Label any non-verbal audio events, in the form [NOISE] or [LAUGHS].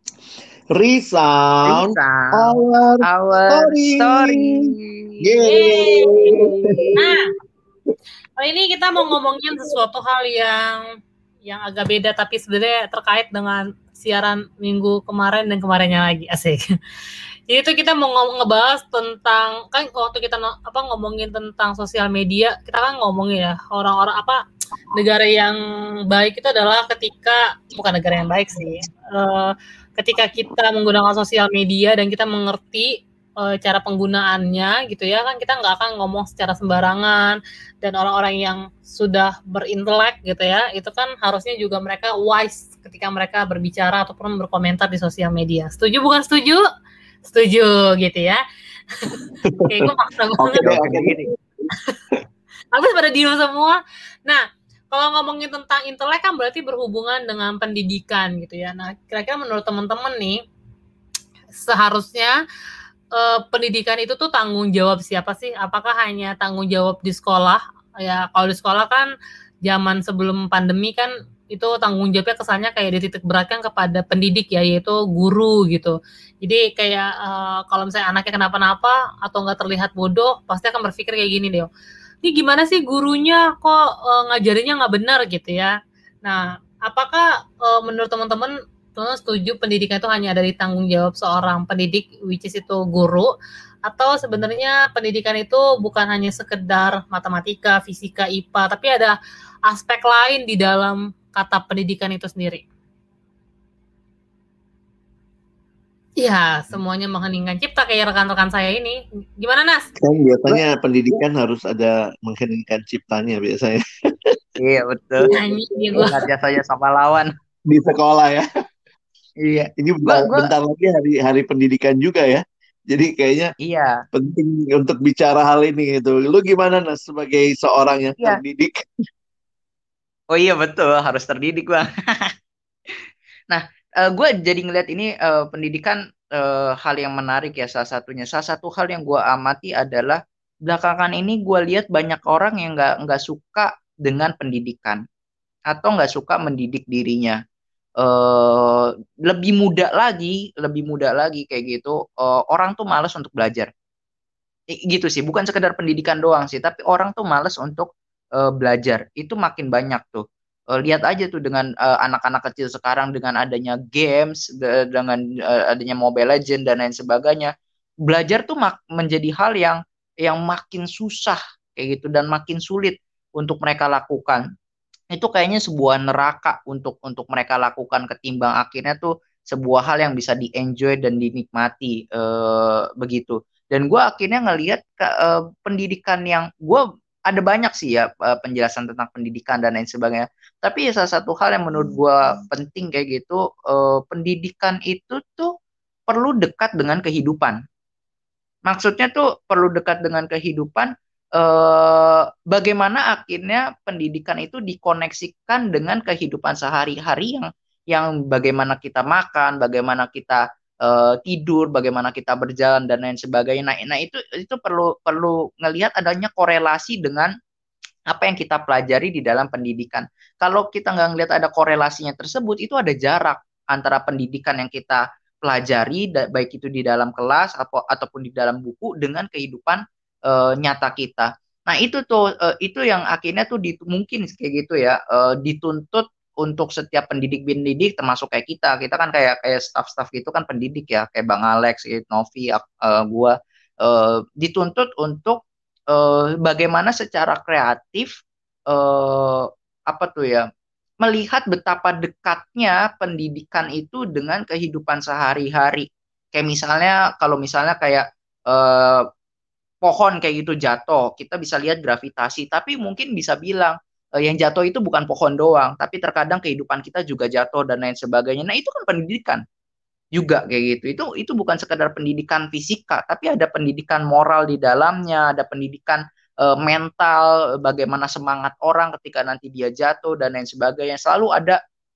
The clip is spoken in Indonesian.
Resound, our, our story. story. Yeay. Nah, kali ini kita mau ngomongin sesuatu hal yang yang agak beda tapi sebenarnya terkait dengan siaran minggu kemarin dan kemarinnya lagi asik. [LAUGHS] Jadi itu kita mau ngomong ngebahas tentang kan waktu kita apa ngomongin tentang sosial media, kita kan ngomongin ya orang-orang apa negara yang baik itu adalah ketika bukan negara yang baik sih. Uh, ketika kita menggunakan sosial media dan kita mengerti uh, cara penggunaannya gitu ya kan kita nggak akan ngomong secara sembarangan. Dan orang-orang yang sudah berintelek gitu ya itu kan harusnya juga mereka wise ketika mereka berbicara ataupun berkomentar di sosial media. Setuju bukan setuju? Setuju gitu ya. [LAUGHS] Kayak gue maksa banget. okay, okay, [LAUGHS] habis pada diem semua. Nah kalau ngomongin tentang intelek kan berarti berhubungan dengan pendidikan gitu ya nah kira-kira menurut teman-teman nih seharusnya uh, pendidikan itu tuh tanggung jawab siapa sih? Apakah hanya tanggung jawab di sekolah? Ya kalau di sekolah kan zaman sebelum pandemi kan itu tanggung jawabnya kesannya kayak dititik beratkan kepada pendidik ya yaitu guru gitu. Jadi kayak uh, kalau misalnya anaknya kenapa-napa atau nggak terlihat bodoh pasti akan berpikir kayak gini deh. Ini gimana sih gurunya kok uh, ngajarinnya nggak benar gitu ya. Nah, apakah uh, menurut teman-teman teman setuju pendidikan itu hanya dari tanggung jawab seorang pendidik which is itu guru atau sebenarnya pendidikan itu bukan hanya sekedar matematika, fisika, IPA, tapi ada aspek lain di dalam kata pendidikan itu sendiri. Iya, semuanya mengheningkan cipta kayak rekan-rekan saya ini. Gimana Nas? Kan biasanya pendidikan harus ada mengheningkan ciptanya biasanya. [LAUGHS] iya betul. Nyanyi gue. Biasanya sama lawan di sekolah ya. Iya, ini bentar, gua, bentar lagi hari hari pendidikan juga ya. Jadi kayaknya iya penting untuk bicara hal ini itu. Lu gimana Nas sebagai seorang yang iya. terdidik? Oh iya betul, harus terdidik bang. [LAUGHS] nah, uh, eh, gue jadi ngeliat ini uh, pendidikan uh, hal yang menarik ya salah satunya. Salah satu hal yang gue amati adalah belakangan ini gue lihat banyak orang yang nggak nggak suka dengan pendidikan atau nggak suka mendidik dirinya uh, lebih muda lagi, lebih muda lagi kayak gitu, uh, orang tuh males untuk belajar. gitu sih, bukan sekedar pendidikan doang sih, tapi orang tuh males untuk uh, belajar. Itu makin banyak tuh. Uh, lihat aja tuh dengan anak-anak uh, kecil sekarang dengan adanya games, dengan uh, adanya Mobile Legend dan lain sebagainya, belajar tuh menjadi hal yang yang makin susah kayak gitu dan makin sulit untuk mereka lakukan. Itu kayaknya sebuah neraka untuk untuk mereka lakukan ketimbang akhirnya tuh sebuah hal yang bisa di enjoy dan dinikmati uh, begitu. Dan gue akhirnya ngelihat uh, pendidikan yang gue ada banyak sih ya uh, penjelasan tentang pendidikan dan lain sebagainya. Tapi ya salah satu hal yang menurut gue penting kayak gitu uh, pendidikan itu tuh perlu dekat dengan kehidupan. Maksudnya tuh perlu dekat dengan kehidupan eh, bagaimana akhirnya pendidikan itu dikoneksikan dengan kehidupan sehari-hari yang yang bagaimana kita makan, bagaimana kita uh, tidur, bagaimana kita berjalan dan lain sebagainya. Nah, nah itu itu perlu perlu ngelihat adanya korelasi dengan apa yang kita pelajari di dalam pendidikan. Kalau kita nggak ngelihat ada korelasinya tersebut, itu ada jarak antara pendidikan yang kita pelajari, baik itu di dalam kelas atau ataupun di dalam buku dengan kehidupan uh, nyata kita. Nah itu tuh uh, itu yang akhirnya tuh di, mungkin kayak gitu ya uh, dituntut untuk setiap pendidik-pendidik termasuk kayak kita. Kita kan kayak kayak staff-staff gitu kan pendidik ya. Kayak Bang Alex, Novi, uh, gua. Uh, dituntut untuk uh, bagaimana secara kreatif uh, apa tuh ya melihat betapa dekatnya pendidikan itu dengan kehidupan sehari-hari. Kayak misalnya kalau misalnya kayak uh, pohon kayak gitu jatuh, kita bisa lihat gravitasi, tapi mungkin bisa bilang eh, yang jatuh itu bukan pohon doang, tapi terkadang kehidupan kita juga jatuh dan lain sebagainya. Nah, itu kan pendidikan juga kayak gitu. Itu itu bukan sekedar pendidikan fisika, tapi ada pendidikan moral di dalamnya, ada pendidikan uh, mental, bagaimana semangat orang ketika nanti dia jatuh dan lain sebagainya. Selalu ada